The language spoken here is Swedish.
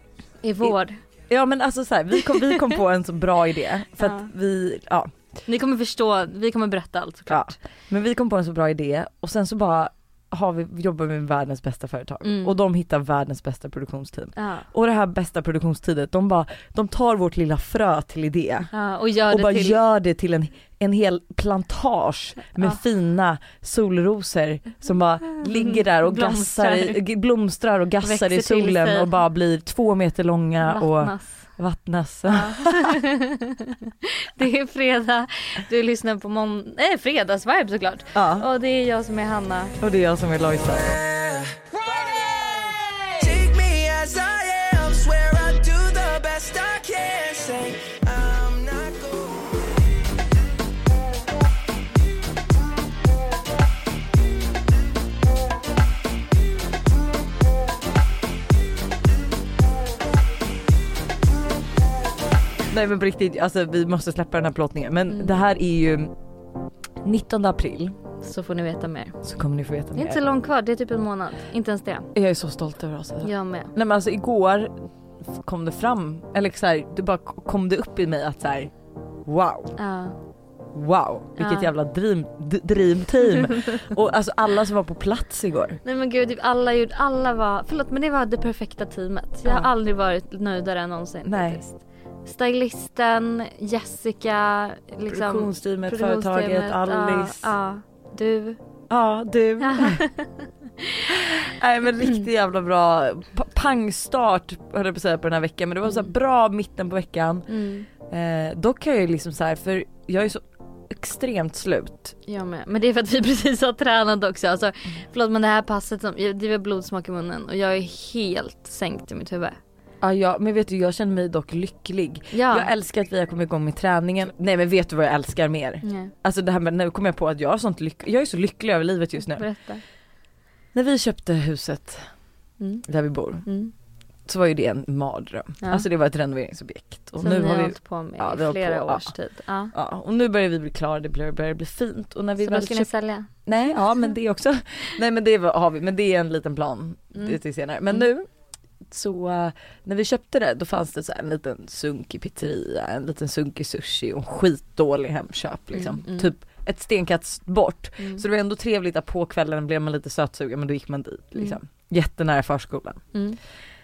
I vård. ja men alltså så här, vi kom, vi kom på en så bra idé för att Ja. vi, ja, Ni kommer förstå, vi kommer berätta allt såklart. Ja. Men vi kom på en så bra idé och sen så bara har vi, jobbar vi med världens bästa företag Mm. och de hittar världens bästa produktionsteam. Ja. Och det här bästa produktionsteamet, de bara, de tar vårt lilla frö till idé Ja, och gör och det bara till... gör det till en, en hel plantage med Ja. fina solrosor som bara ligger där och gassar, i- g- blomstrar och gassar Växer i till sig. solen och bara blir två meter långa och Vattnas. vattnas. Ja. det är fredag, du lyssnar på mån... Nej, fredagsvibe såklart. Ja. Och det är jag som är Hanna. Och det är jag som är Lojsan. Take me as I am. Swear I'll do the best I can. Say I'm not going. Nej men på riktigt, alltså vi måste släppa den här plåtningen. Men Mm. det här är ju 19 april Så får ni veta mer. så kommer ni få veta Det är mer. inte så långt kvar, det är typ en månad. Inte ens det. Jag är så stolt över oss. Alltså. Jag med. Nej men alltså igår kom det fram, eller så här, det bara kom det upp i mig att så här, wow, Ja. wow, vilket Ja. jävla dream, d- dream team. och alltså alla som var på plats igår. Nej men gud, typ alla gjorde, alla var, förlåt men det var det perfekta teamet. Jag har Ja. aldrig varit nöjdare än någonsin Nej. faktiskt. Stylisten, Jessica, liksom. Produktionsteamet, produktionsteamet, företaget, Alice. Ja, Ja, ja. Du. du. Nej men riktigt jävla bra pa- pangstart höll jag på att säga på den här veckan men det var så här bra mitten på veckan. Mm, Eh, dock kan jag ju liksom så här, för jag är så extremt slut. jag med. Men det är för att vi precis har tränat också. Alltså, Mm. förlåt men det här passet, som, det var blodsmak i munnen och jag är helt sänkt i mitt huvud. Ja, jag, men vet du jag känner mig dock lycklig. Ja. Jag älskar att vi har kommit igång med träningen. Nej men vet du vad jag älskar mer? Nej, Alltså det här med, nu kom jag på att jag har sånt lyck- jag är så lycklig över livet just nu. berätta. När vi köpte huset Mm. där vi bor Mm. så var ju det en mardröm. Ja. Alltså det var ett renoveringsobjekt. Och Som nu ni har har vi hållit på med ja, vi i har hållit flera på, ja. års tid. Ja. Ja, och nu börjar vi bli klara, det börjar, börjar bli fint och när vi Så då väl ska köpte ni sälja? Nej, ja men det också. Nej men det var- har vi, men det är en liten plan Mm. till senare. Men nu så eh, när vi köpte det då fanns det så här en liten sunkig pizzeria, en liten sunkig sushi och en skitdålig Hemköp liksom. Mm, mm. Typ ett stenkast bort. Mm. Så det var ändå trevligt att på kvällen blev man lite sötsugen men då gick man dit liksom. Jättenära förskolan. Mm, Mm.